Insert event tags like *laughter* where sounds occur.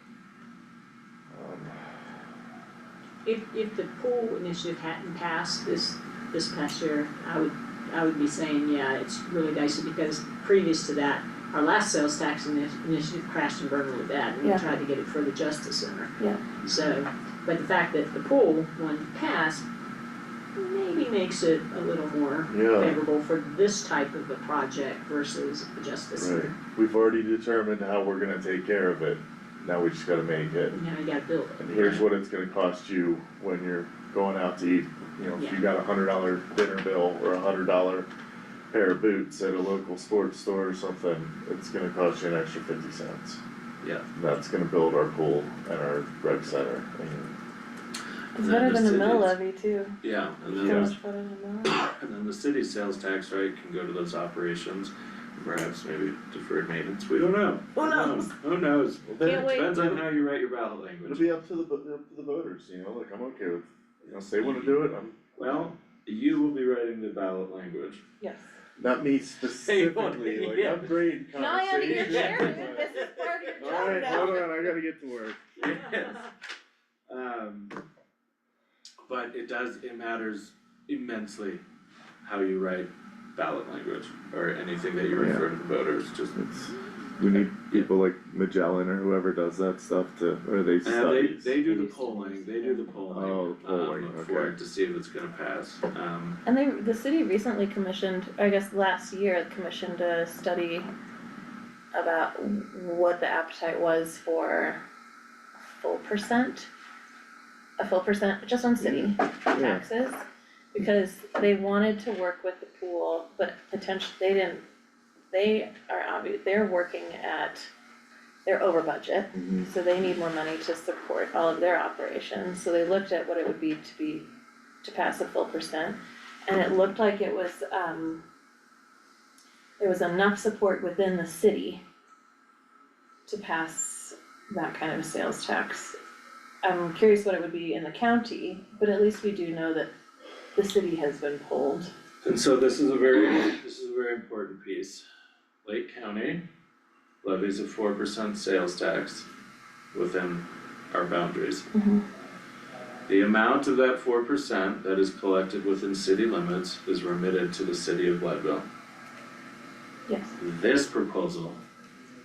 Um, if if the pool initiative hadn't passed this this past year, I would I would be saying, yeah, it's really dicey because previous to that, our last sales tax ini- initiative crashed and burned really bad and we Yeah. tried to get it for the Justice Center. Yeah. So, but the fact that the pool one passed maybe makes it a little more Yeah, favorable for this type of a project versus the Justice Center. right, we've already determined how we're gonna take care of it, now we just gotta make it. Now you gotta build it. And here's what it's gonna cost you when you're going out to eat, you know, if you got a hundred dollar dinner bill or a hundred dollar pair of boots at a local sports store or something, it's gonna cost you an extra fifty cents. Yeah. And That's gonna build our pool and our rec center and It's better than a mill It's- levy too. yeah, and So then Yeah. much better than a mill. And then the city sales tax rate can go to those operations, perhaps maybe deferred maintenance, we don't know. Who knows? Who knows? Can't wait. Depends on how you write your ballot it'll language. be up to the vo- up to the voters, you know, like I'm okay with, you know, if they wanna do it, I'm Well, you will be writing the ballot language. Yes. not me specifically, like yeah. upgrade conversation. chairman. but- is part of Alright, hold on, I gotta get to work. *laughs* *laughs* Um, but it does, it matters immensely how you write ballot language or anything that you refer to the voters, just. It's, we need people like Magellan or whoever does that stuff to, or they Uh, they, studies. they do the polling, they do the polling, Oh, polling, um, for okay. it to see if it's gonna pass, um. And they, the city recently commissioned, I guess last year, commissioned a study about what the appetite was for a full percent. A full percent, just on city Yeah, taxes, because they wanted to work with the pool, but potentially, they didn't. They are obvious, they're working at, they're over budget, mhm, so they need more money to support all of their operations, so they looked at what it would be to be, to pass a full percent. And it looked like it was, um, there was enough support within the city to pass that kind of sales tax. I'm curious what it would be in the county, but at least we do know that the city has been polled. And so this is a very, this is a very important piece. Lake County levies a four percent sales tax within our boundaries. The amount of that four percent that is collected within city limits is remitted to the city of Leadville. Yes. This proposal